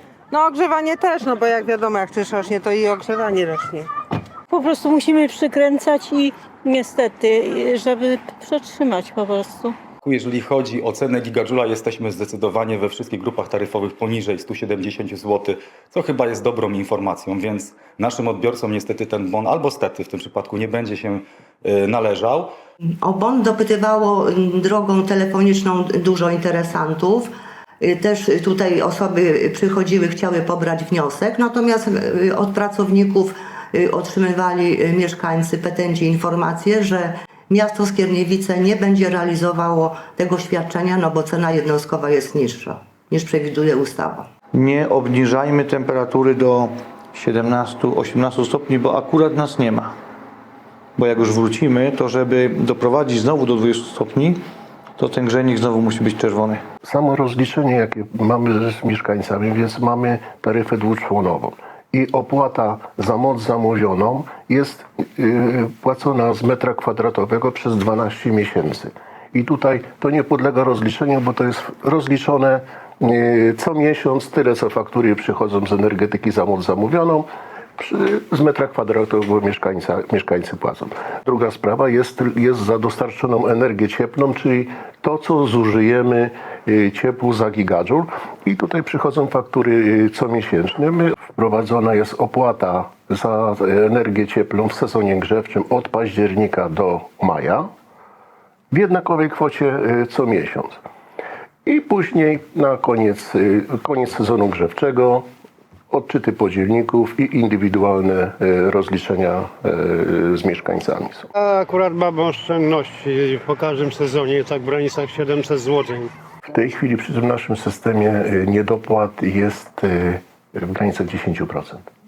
No ogrzewanie też, no bo jak wiadomo, jak czynsz rośnie, to i ogrzewanie rośnie. Po prostu musimy przykręcać i niestety, żeby przetrzymać po prostu. Jeżeli chodzi o cenę gigadżula, jesteśmy zdecydowanie we wszystkich grupach taryfowych poniżej 170 zł, co chyba jest dobrą informacją, więc naszym odbiorcom niestety ten bon, albo stety w tym przypadku, nie będzie się y, należał. O bon dopytywało mm, drogą telefoniczną dużo interesantów. Y, Też tutaj osoby przychodziły, chciały pobrać wniosek, natomiast y, od pracowników y, otrzymywali mieszkańcy, petenci informację, że miasto Skierniewice nie będzie realizowało tego świadczenia, no bo cena jednostkowa jest niższa niż przewiduje ustawa. Nie obniżajmy temperatury do 17-18 stopni, bo akurat nas nie ma. Bo jak już wrócimy, to żeby doprowadzić znowu do 20 stopni, to ten grzejnik znowu musi być czerwony. Samo rozliczenie, jakie mamy z mieszkańcami, więc mamy taryfę dwuczłonową. I opłata za moc zamówioną jest yy, płacona z metra kwadratowego przez 12 miesięcy. I tutaj to nie podlega rozliczeniu, bo to jest rozliczone yy, co miesiąc, tyle co faktury przychodzą z energetyki za moc zamówioną, z metra kwadratowego mieszkańca, mieszkańcy płacą. Druga sprawa jest, jest za dostarczoną energię cieplną, czyli to, co zużyjemy ciepłu za gigajoule. I tutaj przychodzą faktury y, comiesięczne. Wprowadzona jest opłata za energię cieplną w sezonie grzewczym od października do maja w jednakowej kwocie y, co miesiąc. I później na koniec, y, koniec sezonu grzewczego odczyty podzielników i indywidualne y, rozliczenia y, z mieszkańcami są. Akurat mam oszczędności po każdym sezonie, tak w granicach 700 zł. W tej chwili przy tym naszym systemie y, niedopłat jest y, w granicach 10%.